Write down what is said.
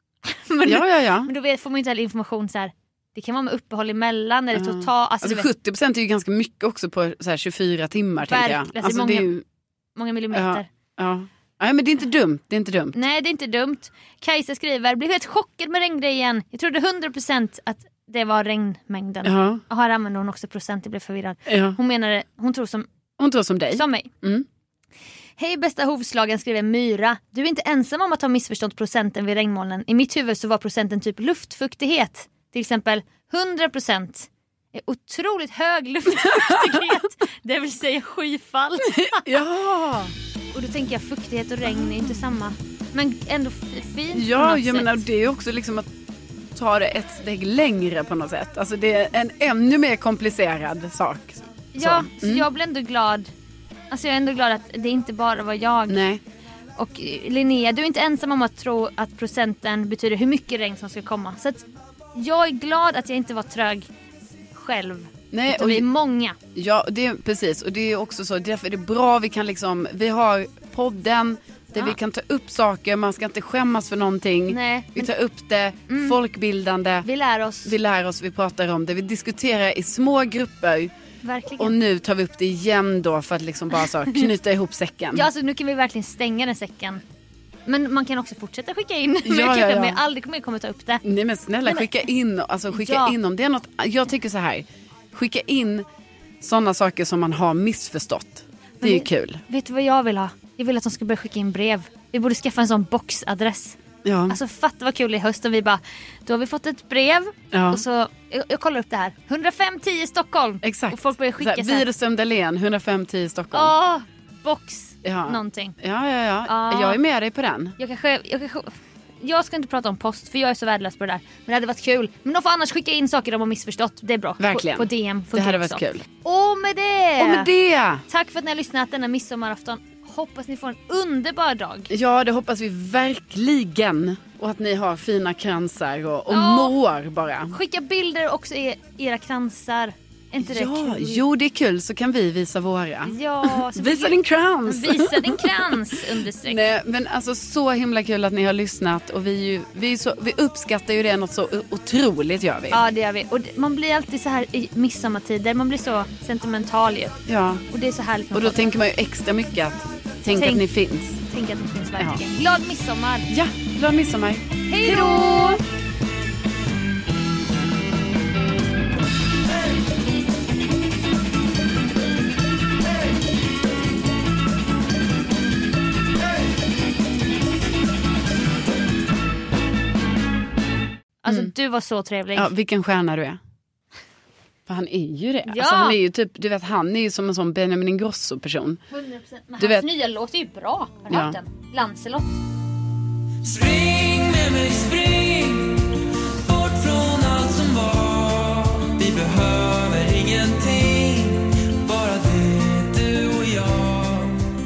Men- Alltså, Ja ja ja. Men då vet, får man ju inte heller information så här. Det kan vara med uppehåll emellan eller Ja. totalt. Alltså, Alltså du vet, 70 procent är ju ganska mycket också på så här, 24 timmar tänker jag. Verkligen. Alltså, Alltså, det är ju, många millimeter. Ja. ja. Nej men det är inte dumt. Det är inte dumt. Nej det är inte dumt. Kajsa skriver, blev helt chockad med regngrejen. Jag trodde 100% att det var regnmängden. Ja. Och Här använder hon också procent, jag blev förvirrad. ja. Hon menade, hon tror som, Hon tror som dig. som mig. Mm. Hej bästa hovslagen skriver Myra. Du är inte ensam om att ha missförstått procenten vid regnmolnen. I mitt huvud så var procenten typ luftfuktighet. Till exempel 100% är otroligt hög luftfuktighet. det vill säga skyfall. Ja, Och då tänker jag fuktighet och regn är inte samma. Men ändå f- fint på ja något jag sätt. menar det är ju också liksom att ta det ett steg längre på något sätt. Alltså det är en ännu mer komplicerad sak. Ja, Så. Mm. så jag blir ändå glad. Alltså jag är ändå glad att det inte bara var jag. Nej. Och eh, Linnea, du är inte ensam om att tro att procenten betyder hur mycket regn som ska komma. Så att jag är glad att jag inte var trög själv. Nej, Utan vi är många. Ja, det är, precis. Och det är också så. Därför är det bra vi kan liksom, vi har podden där Ja. vi kan ta upp saker, man ska inte skämmas för någonting. Nej, Mm. vi tar upp det, folkbildande, Vi lär oss. vi lär oss, vi pratar om det, vi diskuterar i små grupper Verkligen. och nu tar vi upp det igen då för att liksom bara så knyta ihop säcken. Ja, alltså, nu kan vi verkligen stänga den säcken. Men man kan också fortsätta skicka in. Men Ja, jag ja, kanske ja. Med aldrig kommer jag kommer ta upp det. Nej men snälla Nej, men- skicka in, alltså, skicka Ja. in om det är något. Jag tycker så här, skicka in sådana saker som man har missförstått. Det är ju Men- kul. Vet du vad jag vill ha? Jag vill att de ska börja skicka in brev. Vi borde skaffa en sån boxadress. Ja. Alltså fatta vad kul i höst om vi bara, då har vi fått ett brev Ja. och så, jag, jag kollar upp det här, 10510 Stockholm. Exakt. Och folk börjar skicka så här, Widerström Dahlén, 10510 Stockholm. Åh, box Ja. någonting. Ja, ja, ja. Ja. Jag är med dig på den. Jag kanske, jag kanske, jag ska inte prata om post för jag är så värdelös på det där. Men det hade varit kul. Men de får annars skicka in saker de har missförstått. Det är bra. Verkligen. På, på DM funkar Det hade varit också. Eh. kul. Och med det! Och med det! Tack för att ni har lyssnat denna midsommarafton. Hoppas ni får en underbar dag. Ja, det hoppas vi verkligen. Och att ni har fina kransar och, och Ja. mår bara. Skicka bilder också i era kransar. Är inte det Mm. Ja, kul? jo det är kul så kan vi visa våra. Ja, så Visa mycket- din krans! Visa din krans understreck. Nej, men alltså så himla kul att ni har lyssnat och vi, är ju, vi, är så, vi uppskattar ju det något så o- otroligt gör vi. Ja det gör vi. Och d- man blir alltid så här i midsommartider, man blir så sentimental ju. Ja. Och det är så härligt Och med då folk. tänker man ju extra mycket att tänk, Tänk. att ni finns. Tänk att det finns verkligen. Glad midsommar! Ja, glad midsommar. Hej då! Alltså du var så trevlig. Mm. Ja, vilken stjärna du är. För han är ju det. Ja. Alltså, han är ju typ, du vet han är ju som en sån Benjamin Ingrosso-person. 100%. Men Du hans vet- nya låt är ju bra. Har du Ja. hört den? Lancelot. Spring med mig, spring